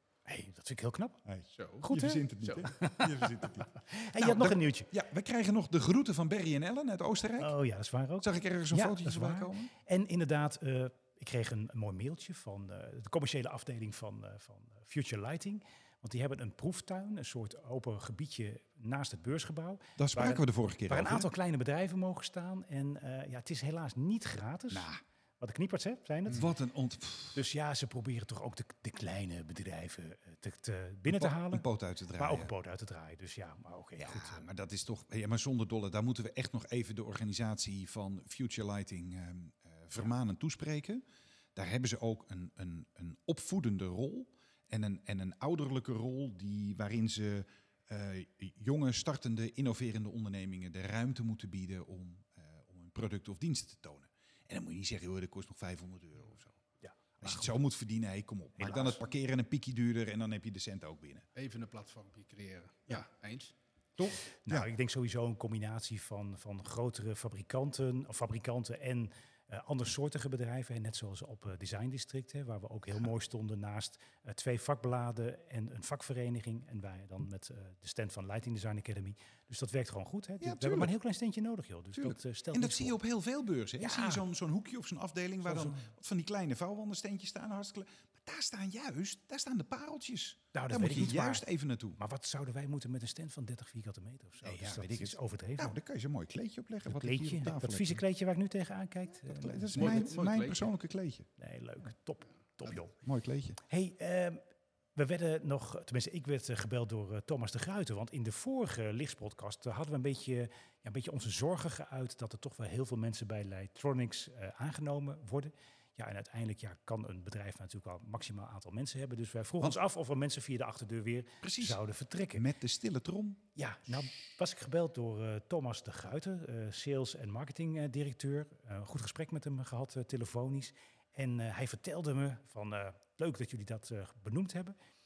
Hey, dat vind ik heel knap. Zo. Goed, hè? verzint het Zo. hè? Je verzint het niet. Hey, je had nog dan- een nieuwtje. Ja, we krijgen nog de groeten van Berry en Ellen uit Oostenrijk. Oh ja, dat is waar ook. Zag ik ergens een Ja, fotootje dat is voorbij waar. komen? En inderdaad, eh, ik kreeg een, een mooi mailtje van eh, de commerciële afdeling van, eh, van Future Lighting. Want die hebben een proeftuin, een soort open gebiedje naast het beursgebouw. Daar spraken Waar- we de vorige keer Waar een over, aantal kleine bedrijven mogen staan. En eh, ja, het is helaas niet gratis. hè? Nou, Mm. Wat de knieperts hè, zijn het. wat een ont... pff, Dus ja, ze proberen toch ook de, de kleine bedrijven eh, te, te binnen te een halen. poot uit te draaien. Maar ook een poot uit te draaien. Dus ja, maar oké, ja, goed. eh. maar dat is toch... Ja, maar zonder dolle, daar moeten we echt nog even de organisatie van Future Lighting ehm, eh, vermanend toespreken. Daar hebben ze ook een, een, een opvoedende rol en een, en een ouderlijke rol die, waarin ze eh, jonge, startende, innoverende ondernemingen de ruimte moeten bieden om, eh, om hun producten of diensten te tonen. En dan moet je niet zeggen, joh, dat kost nog 500 euro of zo. Ja, Als je het zo moet verdienen, hey, kom op. Maak dan Helaas. het parkeren een piekje duurder en dan heb je de cent ook binnen. Even een platformpje creëren. Ja, eens. Nou, Ja. ik denk sowieso een combinatie van, van grotere fabrikanten, of fabrikanten en eh andersoortige bedrijven. En net zoals op eh, Design District, hè, waar we ook heel mooi stonden naast eh, twee vakbladen en een vakvereniging. En wij dan met eh, de stand van Lighting Design Academy. Dus dat werkt gewoon goed. Hè. we hebben tuurlijk. maar een heel klein standje nodig, joh. Dus Tuurlijk. dat eh, stelt En dat niks zie je voor. op heel veel beurzen. hè? Ja. Zie je zo'n zo'n hoekje of zo'n afdeling waar Zo'n- dan wat van die kleine vouwwandensteentjes staan. Hartstikke leuk. Maar daar staan juist, daar staan de pareltjes. Nou, dat daar weet moet ik je niet, maar- juist even naartoe. Maar wat zouden wij moeten met een stand van 30 vierkante meter of zo? Nee, ja, dus dat weet ik is overdreven. Nou, daar kan je zo'n mooi kleedje op leggen. dat Wat ik hier kleedje, op dat, tafel dat heb. vieze kleedje waar ik nu tegen aankijk. Dat, eh, kle- dat is Mooi- mijn, mooi mijn kleedje. persoonlijke kleedje. Nee, leuk. Top. Top, joh. Mooi kleedje. Hey, ehm, we werden nog, tenminste, ik werd eh, gebeld door eh, Thomas de Gruiten. Want in de vorige lichtspodcast eh, hadden we een beetje, ja, een beetje onze zorgen geuit dat er toch wel heel veel mensen bij Lightronics eh, aangenomen worden. Ja, en uiteindelijk ja, kan een bedrijf natuurlijk wel een maximaal aantal mensen hebben. Dus wij vroegen Want- ons af of er mensen via de achterdeur weer Precies. zouden vertrekken. Met de stille trom. Ja, nou was ik gebeld door eh, Thomas de Gruiten, eh, sales- en marketingdirecteur. Eh, een goed gesprek met hem gehad, eh, telefonisch. En eh, hij vertelde me van, eh, leuk dat jullie dat eh, benoemd hebben.